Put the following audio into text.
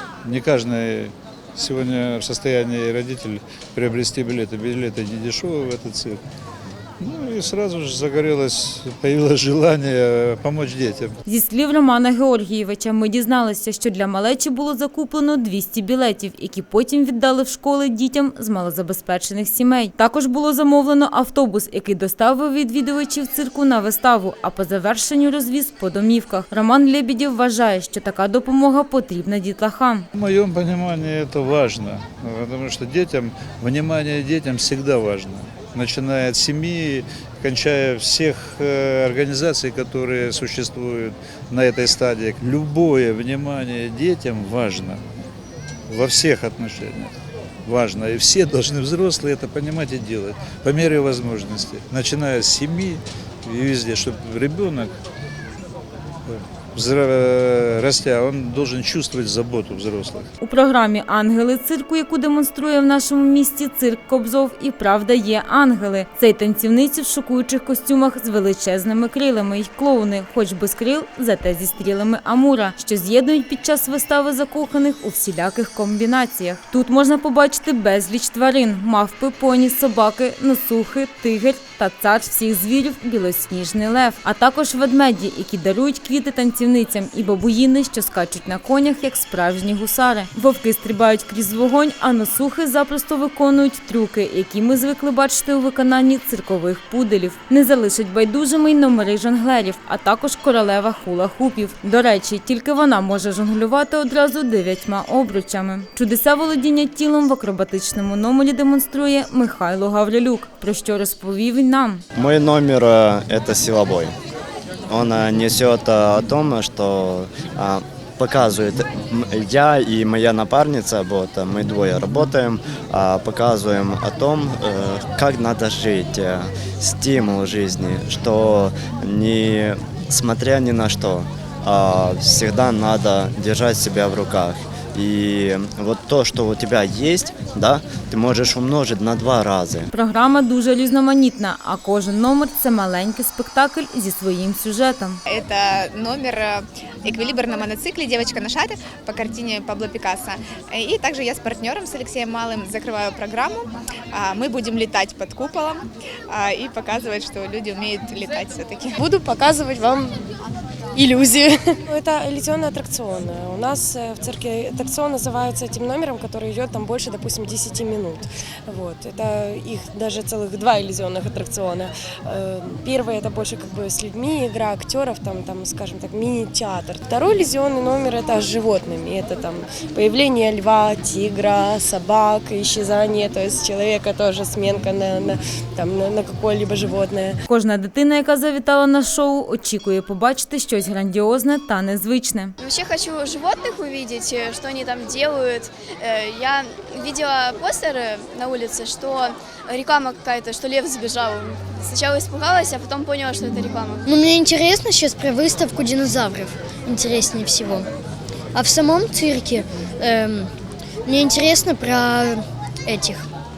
не каждый сегодня в состоянии родитель приобрести билеты. Билеты не дешевые в этот цирк. Ну и сразу же загорелось, появилось желание помочь детям. Зі слів Романа Георгійовича, ми дізналися, що для малечі було закуплено 200 білетів, які потім віддали в школи дітям з малозабезпечених сімей. Також було замовлено автобус, який доставив відвідувачів цирку на виставу, а по завершенню розвіз по домівках. Роман Лебідєв вважає, що така допомога потрібна дітлахам. В моем понимании это важно, потому что детям, внимание детям всегда важно. Начиная от семьи, кончая всех э, организаций, которые существуют на этой стадии. Любое внимание детям важно во всех отношениях. Важно. И все должны, взрослые, это понимать и делать по мере возможности. Начиная с семьи и везде, чтобы ребенок растя, он должен чувствовать заботу взрослых. У програмі Ангели цирку, яку демонструє в нашому місті цирк Кобзов, і правда є ангели. Це й танцівниці в шокуючих костюмах з величезними крилами, й клоуни, хоч без крил, зате зі стрілами Амура, що з'єднують під час вистави закоханих у всіляких комбінаціях. Тут можна побачити безліч тварин: мавпи, поні, собаки, носухи, тигр та цар всіх звірів білосніжний лев, а також ведмеді, які дарують квіти танцівницям, і бабуїни, що скачуть на конях, як справжні гусари. Вовки стрибають крізь вогонь, а носухи запросто виконують трюки, які ми звикли бачити у виконанні циркових пуделів. Не залишать байдужими й номери жонглерів, а також королева хула-хупів. До речі, тільки вона може жонглювати одразу дев'ятьма обручами. Чудеса володіння тілом в акробатичному номері демонструє Михайло Гаврилюк, про що розповів нам. Мой номер э, – это силовой. Он э, несет э, о том, что а, показывает я и моя напарница, вот э, мы двое работаем, показываем о том, э, как надо жить, э, стимул жизни, что не смотря ни на что, а, всегда надо держать себя в руках. І вот то, що у тебе є, да, ти можеш умножити на два рази. Програма дуже різноманітна, а кожен номер це маленький спектакль зі своїм сюжетом. Це номер е, «Еквілібр на моноциклі, дівчинка на шарі» по картині Пабло Пікаса. І також я з партнером, з Олексієм Малим, закриваю програму. Ми будемо літати під куполом і показувати, що люди вміють літати все-таки. Буду показувати вам иллюзии. Ну, это иллюзионно-аттракционное. У нас э, в церкви аттракцион называется этим номером, который идет там больше, допустим, 10 минут. Вот. Это их даже целых два иллюзионных аттракциона. Э, первый это больше как бы с людьми, игра актеров, там, там скажем так, мини-театр. Второй иллюзионный номер это с животными. Это там появление льва, тигра, собак, исчезание, то есть человека тоже сменка на, на, там, на, на какое-либо животное. Кожна дитина, яка завітала на шоу, очікує побачити щось щось грандіозне та незвичне. Вообще хочу животних побачити, э, що вони там роблять. Э, я бачила постери на вулиці, що реклама какая-то, что лев сбежал. Сначала испугалась, а потом поняла, что это реклама. Ну, мне интересно сейчас про выставку динозавров. Интереснее всего. А в самом цирке э, мне интересно про этих